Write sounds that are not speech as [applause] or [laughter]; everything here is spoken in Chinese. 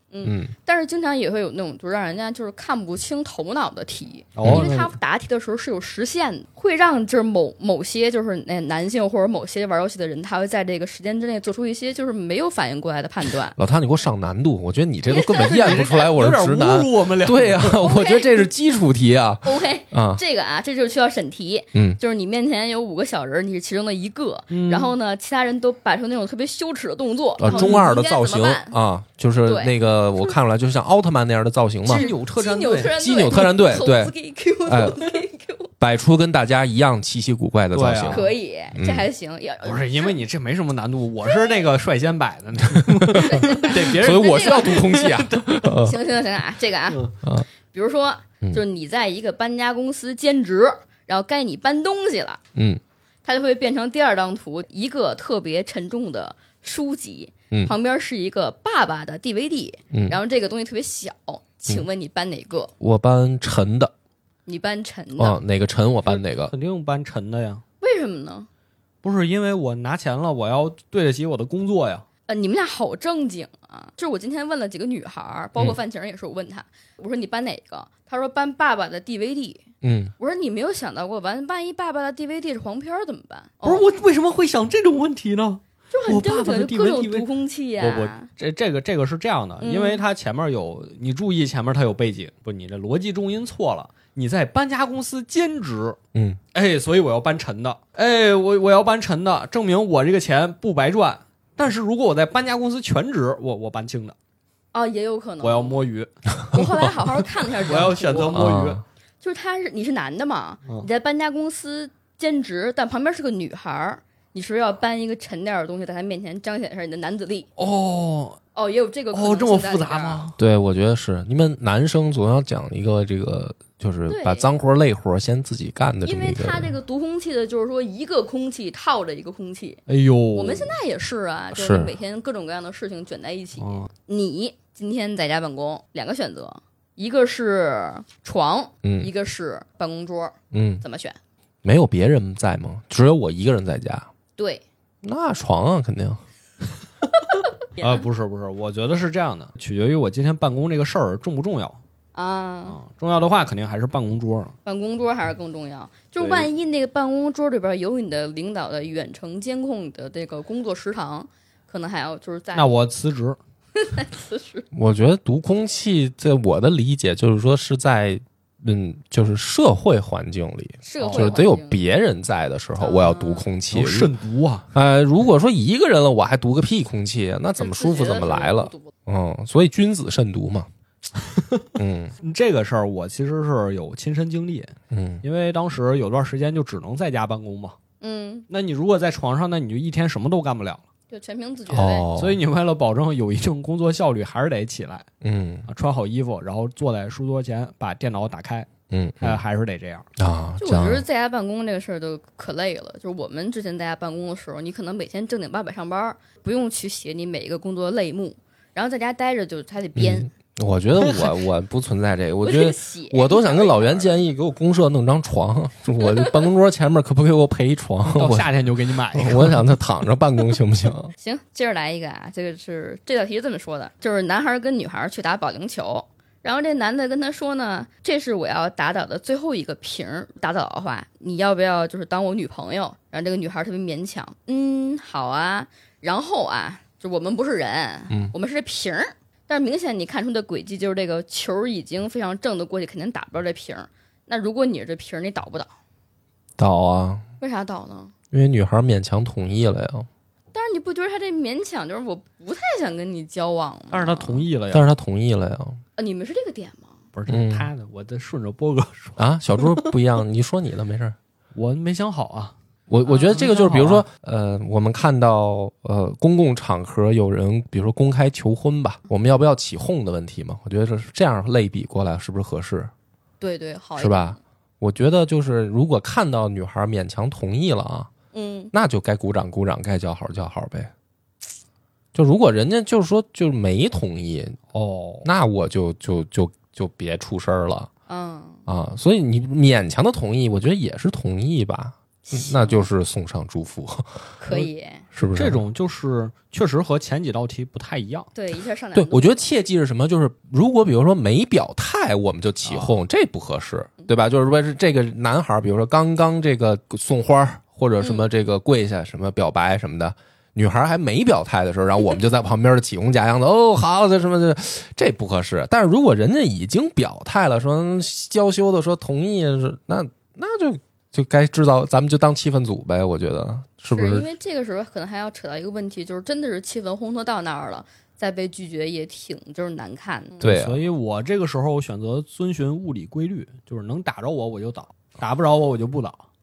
嗯。但是经常也会有那种就让人家就是看不清头脑的题，哦因为他答题的时候是有时限的，会让就是某某些就是那男性或者某些玩游戏的人，他会在这个时间之内做出一些就是没有反应过来的判断 [laughs] 老汤，你给我上难度，我觉得你这都根本验不出来我有点侮是直男。辱我们俩。 [laughs] 对呀、啊我觉得这是基础题啊 OK，啊，这个啊，这就需要审题，嗯就是你面前有五个小人儿，你是其中的一个，嗯然后呢，其他人都摆出那种特别羞耻的动作，啊然，后中二的你应该怎造么型办啊，就是对那个我看出来，就像奥特曼那样的造型嘛金，牛特金战牛队特，战队，金牛特战队猴 [laughs] 对子给 Q，哎猴子给 Q，摆出跟大家一样稀奇古怪的造型对啊。可以，这还行，也嗯不是因为你这没什么难度，我是那个率先摆的，得 [laughs] 别所人以我需要读空 [laughs] 气啊。行行行啊，这个啊嗯啊，比如说，嗯就是你在一个搬家公司兼职，然后该你搬东西了，嗯它就会变成第二张图，一个特别沉重的书籍，嗯旁边是一个爸爸的 DVD，嗯，然后这个东西特别小，请问你搬哪个？我搬沉的你搬沉的，啊，哪个沉我搬哪个。肯定搬沉的呀。为什么呢？不是因为我拿钱了，我要对得起我的工作呀。呃，你们俩好正经啊！就是我今天问了几个女孩儿，包嗯括范晴儿也是，我问她，我说你搬哪个？她说搬爸爸的 DVD。嗯，我说你没有想到过，万万一爸爸的 DVD 是黄片儿怎么办？哦不是我为什么会想这种问题呢？就很我正爸爸经，的就各 DVD 种读空气呀、不不，这这个这个是这样的，嗯因为它前面有你注意前面它有背景，不，你这逻辑重音错了。你在搬家公司兼职，嗯，哎，所以我要搬沉的，哎，我我要搬沉的，证明我这个钱不白赚。但是如果我在搬家公司全职，我我搬轻的，啊，也有可能。我要摸鱼，我后来好好看了一下这张图， [laughs] 我要选择摸鱼啊就是他是你是男的嘛，嗯你在搬家公司兼职，但旁边是个女孩儿，你是不是要搬一个沉点儿的东西在她面前彰显一下你的男子力？哦哦，也有这个可能哦，这么性在复里边杂儿？吗？对，我觉得是你们男生总要讲一个这个，就是对把脏活儿累活儿先自己干的这因么为一个。它这个读空气的，就是说一个空气套着一个空气，哎呦，我我们现在也是啊，就是每天各种各样的事情卷在一起。哦你今天在家办公，两个选择，一个是床，嗯一个是办公桌，嗯，怎么选？没有别人在吗？只有我一个人在家，对，那床啊肯定。别啊，的不是不是，我觉得是这样的，取决于我今天办公这个事儿重不重要哦啊，啊。重要的话，肯定还是办公桌了。办公桌还是更重要。就是对万一那个办公桌里边有你的领导的远程监控你的这个工作时长，可能还要就是在那我辞职，此时我觉得读空气，在我的理解就是说是在嗯，就是社会环境里，社哦就会是得有环境别人在的时候，啊我要读空气。哦慎独啊。呃，如果说一个人了，我还读个屁空气啊，那怎么舒服自觉怎地么来了。读嗯，所以君子慎 [laughs] 独嘛。嗯这个事儿我其实是有亲身经历，嗯，因为当时有段时间就只能在家办公嘛。嗯，那你如果在床上，那你就一天什么都干不了了。就全凭自觉呗。哦，所以你为了保证有一定工作效率，还是得起来嗯啊，穿好衣服，然后坐在书桌前，把电脑打开，嗯呃，嗯还是得这 [laughs] 样。啊，就这我觉得样在家办公这个事儿都可累了。就是我们之前在家办公的时候，你可能每天正经八百上班儿，不用去写你每一个工作类目，然后在家待着就还得编，嗯我觉得我我不存在这个，我我觉得得写。我都想跟老袁建议给我公社弄张床， [laughs] 我这办公桌前面可不可以给我配一床？到我夏天就给你买一个。我想他躺着办公行不行？行，接着来一个啊，这个是这道题是这么说的，就是男孩儿跟女孩儿去打保龄球，然后这男的跟他说呢，这是我要打倒的最后一个瓶儿，打倒的话，你要不要就是当我女朋友？然后这个女孩儿特别勉强，嗯，好啊，然后啊，就我们不是人，嗯我们是这瓶儿，但是明显你看出的轨迹就是这个球儿已经非常正的过去，肯定打不着这瓶儿。那如果你是这瓶儿，你倒不倒？倒啊，为啥倒呢？因为女孩勉强同意了呀，但是你不觉得他这勉强就是我不太想跟你交往吗？但是他同意了呀但，是她同意了呀。啊，你们是这个点吗？不是这是嗯他的，我得顺着波哥说， [laughs] 啊，小猪不一样，你说你的没事儿。我没想好啊。我我觉得这个就是，比如说啊，呃，我们看到呃公共场合有人，比如说公开求婚吧，我们要不要起哄的问题嘛？我觉得这是这样类比过来是不是合适，对对，哦好一是点吧？？我觉得就是如果看到女孩勉强同意了啊，嗯，那就该鼓掌鼓掌，该叫好叫好呗。就如果人家就是说就是没同意，哦，那我就就就就别出声儿了嗯，啊。所以你勉强的同意，我觉得也是同意吧，嗯那就是送上祝福， [laughs] 可以，是不是？这种就是确实和前几道题不太一样。对，一下上来。对，我觉得切记是什么？就是如果比如说没表态，我们就啊起哄，这不合适，对吧？就是说是这个男孩儿，比如说刚刚这个送花儿或者嗯什么这个跪下什么表白什么的，女孩儿还没表态的时候，然后我们就在旁边儿起哄假样子，哦，好，这什么这这不合适。但是如果人家已经表态了，说嗯娇羞的说同意，是那那就就该制造，咱们就当气氛组呗，我觉得是不因是？为这个时候可能还要扯到一个问题，就是真的是气氛烘托到那儿了，再被拒绝也挺就是难看的。对啊所以我这个时候选择遵循物理规律，就是能打着我我就倒，打不着我我就不倒。